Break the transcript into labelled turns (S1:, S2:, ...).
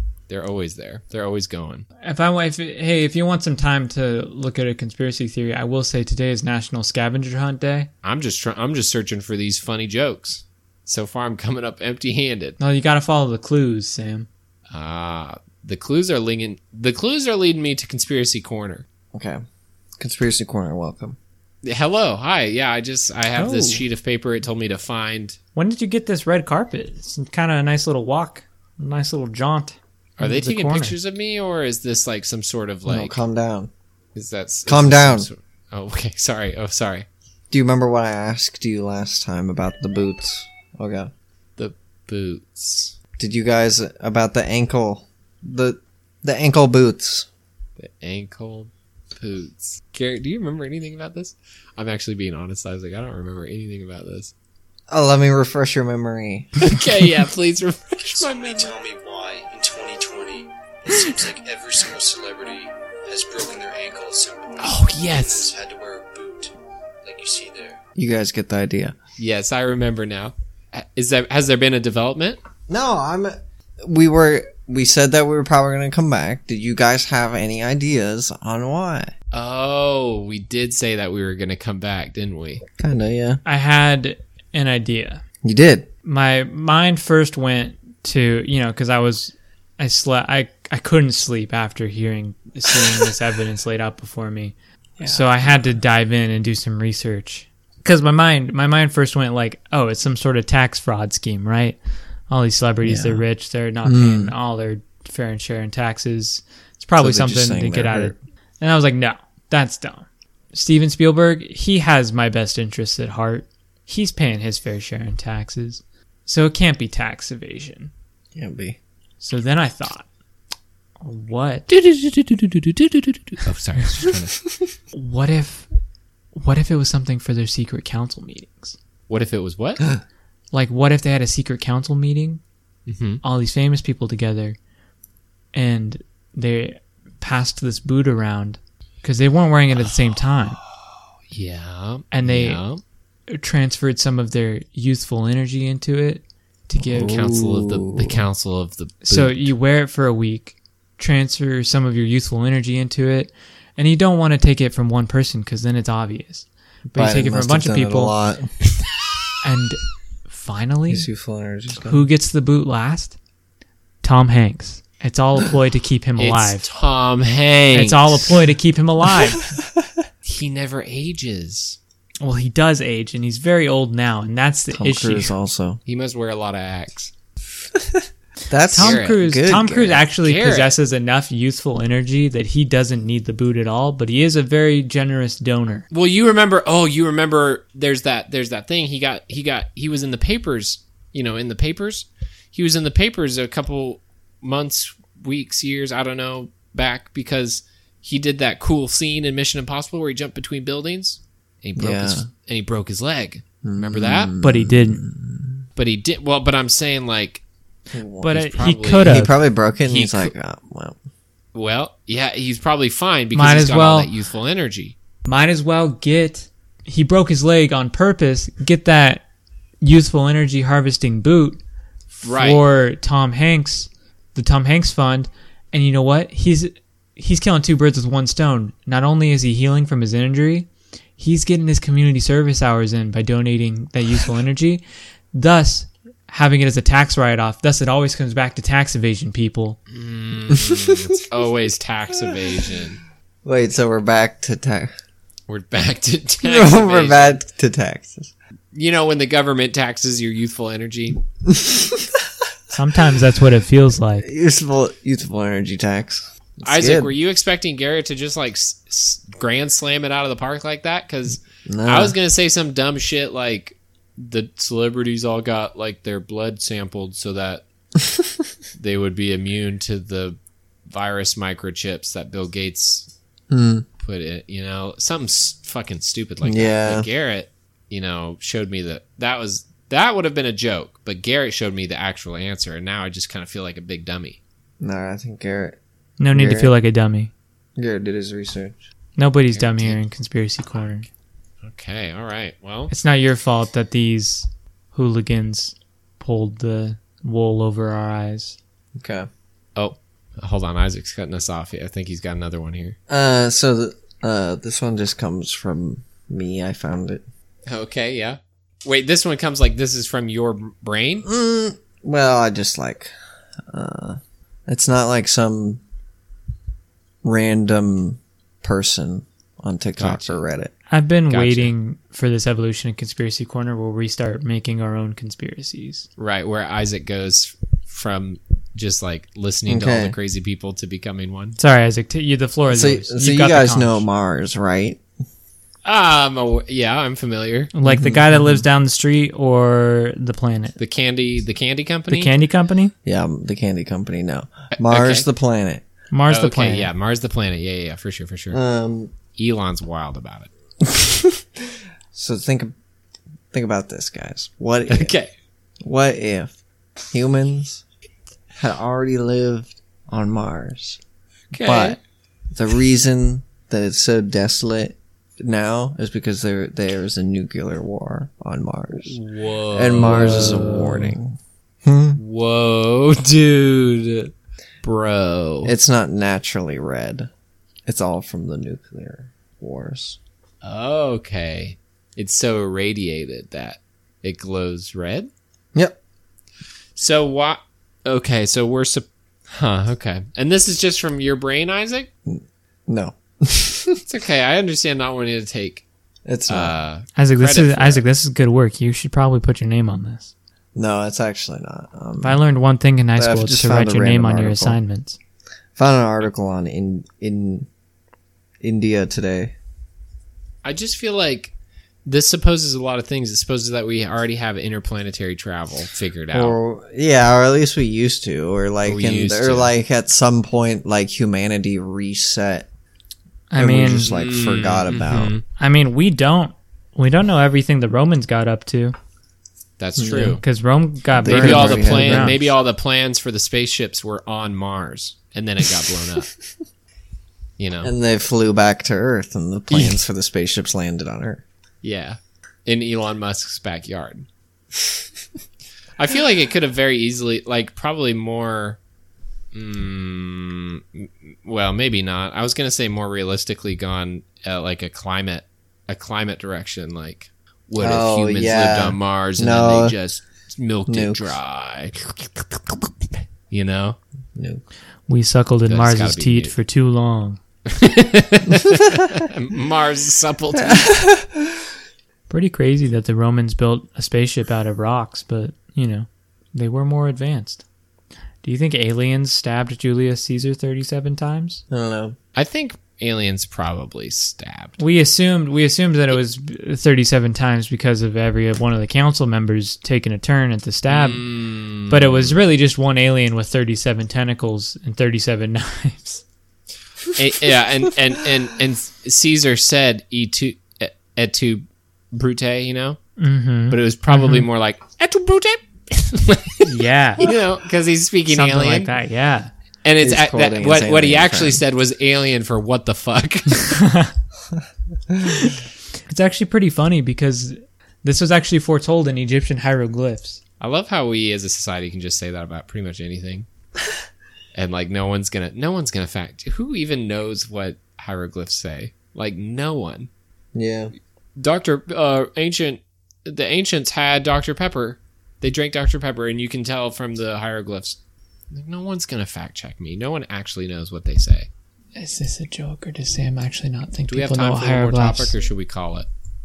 S1: they're always there. They're always going.
S2: If I wa- if hey, if you want some time to look at a conspiracy theory, I will say today is National Scavenger Hunt Day.
S1: I'm just trying. I'm just searching for these funny jokes. So far, I'm coming up empty-handed.
S2: No, you got to follow the clues, Sam.
S1: Ah, the clues are leading. The clues are leading me to conspiracy corner.
S3: Okay. Conspiracy corner, welcome.
S1: Hello, hi. Yeah, I just I have this
S2: Oh.
S1: sheet of paper. It told me to find.
S2: When did you get this red carpet? It's kind of a nice little walk, a nice little jaunt.
S1: Are they
S2: into Mm, the
S1: taking
S2: corner.
S1: pictures of me, or is this like some sort of
S3: no,
S1: like?
S3: calm down.
S1: is that is
S3: calm
S1: this some
S3: down.
S1: sort- oh, okay. Sorry. Oh, sorry.
S3: Do you remember what I asked you last time about the boots? Oh god.
S1: The boots.
S3: Did you guys about the ankle the the ankle boots?
S1: The ankle boots. Garrett, do you remember anything about this? I'm actually being honest. I was like, I don't remember anything about this.
S3: Oh, let me refresh your memory.
S1: Okay, yeah. Please refresh my
S4: Somebody
S1: memory.
S4: tell me why, in 2020, it seems like every single celebrity has broken their ankle at some point.
S1: Oh yes,
S4: Has had to wear a boot, like you see there.
S3: You guys get the idea.
S1: yes. I remember now. Uh, Is that has there been a development?
S3: No, I'm we were we said that we were probably going to come back. Did you guys have any ideas on why?
S1: Oh, we did say that we were going to come back, didn't we?
S3: Kind of, yeah.
S2: I had an idea.
S3: You did.
S2: My mind first went to you know because I was I slept I I couldn't sleep after hearing seeing this evidence laid out before me, so I had to dive in and do some research because my mind my mind first went like oh it's some sort of tax fraud scheme right all these celebrities they're rich they're not paying all their fair and share in taxes it's probably
S3: Mm. So they're just
S2: something to
S3: saying
S2: get
S3: they're
S2: out of
S3: hurt.
S2: and I was like no that's dumb Steven Spielberg he has my best interests at heart he's paying his fair share in taxes so it can't be tax evasion
S3: Can't be.
S2: so then I thought what
S1: Oh, sorry. I was just trying to-
S2: what if what if it was something for their secret council meetings
S1: What if it was what?
S2: like what if they had a secret council meeting
S1: Mhm.
S2: all these famous people together and they passed this boot around because they weren't wearing it at the same time
S1: Yeah.
S2: and they
S1: yeah.
S2: transferred some of their youthful energy into it to give
S1: Council of the the Council of the
S2: so
S1: Boot.
S2: you wear it for a week transfer some of your youthful energy into it and you don't want to take it from one person because then it's obvious but you take it from a bunch of people
S3: lot.
S2: and finally
S3: These youthful energies gone.
S2: Who gets the boot last? Tom Hanks. It's all a ploy to keep him alive.
S1: It's Tom Hanks.
S2: It's all a ploy to keep him alive.
S1: He never ages.
S2: well, he does age, and he's very old now, and that's the
S3: Tom
S2: issue.
S3: Cruise also.
S1: He must wear a lot of axe.
S3: That's
S2: Tom
S1: Garrett.
S2: Cruise.
S3: Good
S2: Tom Cruise
S3: Garrett.
S2: actually
S1: Garrett.
S2: possesses enough youthful energy that he doesn't need the boot at all. But he is a very generous donor.
S1: Well, you remember? Oh, you remember? There's that. There's that thing. He got. He got. He was in the papers. You know, in the papers. He was in the papers a couple months, weeks, years. I don't know back because he did that cool scene in Mission Impossible where he jumped between buildings and he broke his
S3: Yeah.
S1: and he broke his leg. Remember that?
S2: But he didn't.
S1: But he did. Well, but I'm saying like,
S2: But uh,
S1: he's
S2: it- he
S1: probably-
S2: could
S3: He
S2: have.
S3: probably broke it and
S1: He
S3: he's
S1: cou-
S3: like, oh, well.
S1: well, yeah, he's probably fine because
S2: Might
S1: he's
S2: as
S1: got all
S2: well.
S1: that youthful energy.
S2: Might as well get. He broke his leg on purpose. Get that youthful energy harvesting boot.
S1: Right.
S2: for Tom Hanks, the Tom Hanks Fund, and you know what? He's he's killing two birds with one stone. Not only is he healing from his injury, he's getting his community service hours in by donating that useful energy. Thus, having it as a tax write-off. Thus, it always comes back to tax evasion, people.
S1: It's always tax evasion.
S3: Wait, so we're back to tax.
S1: We're back to tax
S3: we're
S1: evasion.
S3: back to taxes.
S1: You know when the government taxes your youthful energy?
S2: Sometimes that's what it feels like.
S3: Useful, useful energy tax. It's
S1: Isaac,
S3: good.
S1: were you expecting Garrett to just like s- s- grand slam it out of the park like that? Because
S3: No.
S1: I was gonna say some dumb shit like the celebrities all got like their blood sampled so that they would be immune to the virus microchips that Bill Gates
S3: Hmm.
S1: put in. You know, something s- fucking stupid like that.
S3: Yeah.
S1: But Garrett, you know, showed me that that was that would have been a joke, but Garrett showed me the actual answer, and now I just kind of feel like a big dummy.
S3: No, I think Garrett.
S2: No need to
S3: Garrett.
S2: feel like a dummy.
S3: Garrett did his research.
S2: Nobody's dumb here in conspiracy corner.
S1: Okay, all right, well.
S2: It's not your fault that these hooligans pulled the wool over our eyes.
S3: Okay.
S1: oh, Hold on, Isaac's cutting us off. I think he's got another one here.
S3: Uh, so the, uh, this one just comes from me. I found it.
S1: Okay, yeah. Wait, this one comes like this is from your brain?
S3: Mm, well, I just like. Uh, it's not like some random person on TikTok
S1: Gotcha.
S3: or Reddit.
S2: I've been
S1: Gotcha.
S2: waiting for this evolution of conspiracy corner where we start making our own conspiracies.
S1: Right, where Isaac goes from just like listening to all
S3: Okay.
S1: the crazy people to becoming one.
S2: Sorry, Isaac. T- you, the floor is
S3: So,
S2: yours.
S3: so you
S2: got the
S3: guys
S2: conch.
S3: know Mars, right?
S1: Um, aw- yeah, I'm familiar.
S2: like
S3: Mhm,
S2: the guy that lives down the street or the planet,
S1: The candy, the candy company?
S2: the candy company,
S3: Yeah, um, the candy company. No, Mars,
S1: okay.
S3: the planet.
S2: Mars,
S1: Oh,
S2: the
S1: okay,
S2: planet. Uh.
S1: Yeah, Mars the planet. Yeah, yeah, yeah, for sure, for sure.
S3: Um,
S1: Elon's wild about it.
S3: so think, think about this, guys. What if,
S1: Okay.
S3: what if humans had already lived on Mars?
S1: okay.
S3: But the reason that it's so desolate now is because there there is a nuclear war on Mars,
S1: Whoa.
S3: and Mars is a warning.
S1: Whoa, dude. Bro.
S3: It's not naturally red; it's all from the nuclear wars.
S1: Okay. It's so irradiated that it glows red.
S3: Yep.
S1: So why? Okay, so we're sup. Huh. Okay, and this is just from your brain, Isaac.
S3: No,
S1: It's okay. I understand not wanting to take.
S3: it's not.
S1: Uh,
S2: Isaac, this
S1: Credit
S2: is
S1: for
S2: Isaac. This is good work. You should probably put your name on this.
S3: no, it's actually not. Um,
S2: If I learned one thing in high
S3: I've
S2: school, it's
S3: just
S2: to
S3: found
S2: write
S3: a
S2: your name
S3: random
S2: on your
S3: article.
S2: assignments.
S3: found an article on in in India today.
S1: I just feel like this supposes a lot of things. It supposes that we already have interplanetary travel figured out.
S3: Or yeah, or at least we used to, or like,
S1: We
S3: in,
S1: used
S3: or
S1: to.
S3: like at some point, like humanity reset.
S2: I
S3: and we
S2: mean,
S3: just like
S1: Mm-hmm.
S3: forgot about.
S1: mhm.
S2: I mean, we don't we don't know everything the Romans got up to
S1: That's true.
S2: because Rome got
S3: They
S2: burned.
S1: Maybe all
S3: Already
S1: the
S3: had it
S1: plan.
S3: down.
S1: Maybe all the plans for the spaceships were on Mars, and then it got blown up. You know.
S3: Oh. And they flew back to Earth, and the plans for the spaceships landed on Earth.
S1: Yeah. In Elon Musk's backyard. I feel like it could have very easily, like, probably more. Mm, well, maybe not. I was gonna say more realistically gone uh, like a climate, a climate direction. Like, what
S3: Oh,
S1: if humans
S3: yeah.
S1: lived on Mars and then
S3: No.
S1: they just milked it
S3: Nukes.
S1: dry? You know,
S3: No.
S2: we suckled in
S1: That's
S2: Mars's
S1: gotta be
S2: teat
S1: mute.
S2: for too long.
S1: Mars is supple.
S2: Pretty crazy that the Romans built a spaceship out of rocks, but you know, they were more advanced. Do you think aliens stabbed Julius Caesar 37 times?
S3: I don't know.
S1: I think aliens probably stabbed.
S2: We assumed we assumed that it was 37 times because of every one of the council members taking a turn at the stab, but it
S1: Hmm.
S2: was really just one alien with 37 tentacles and 37 knives.
S1: Eh, yeah, and and and and Caesar said "E tu et- et tu brute," you know,
S2: Mhm.
S1: but it was probably
S2: Mm-hmm.
S1: more like "et tu brute,"
S2: Yeah.
S1: you know, because he's speaking
S2: Something
S1: alien,
S2: like that. Yeah.
S1: and it's
S3: He's
S1: a- that-
S3: quoting
S1: what
S3: his
S1: what he
S3: alien
S1: actually
S3: friend.
S1: said was alien for what the fuck.
S2: It's actually pretty funny because this was actually foretold in Egyptian hieroglyphs.
S1: I love how we as a society can just say that about pretty much anything, and like no one's gonna no one's gonna fact who even knows what hieroglyphs say. Like no one.
S3: Yeah.
S1: Doctor uh, ancient the ancients had Dr Pepper They drank Dr. Pepper, and you can tell from the hieroglyphs. Like, no one's gonna fact check me. No one actually knows what they say.
S2: Is this a joke, or does Sam actually not think
S1: Do we
S2: people
S1: have time
S2: know
S1: for one more
S2: hieroglyphs?
S1: topic, or should we call it?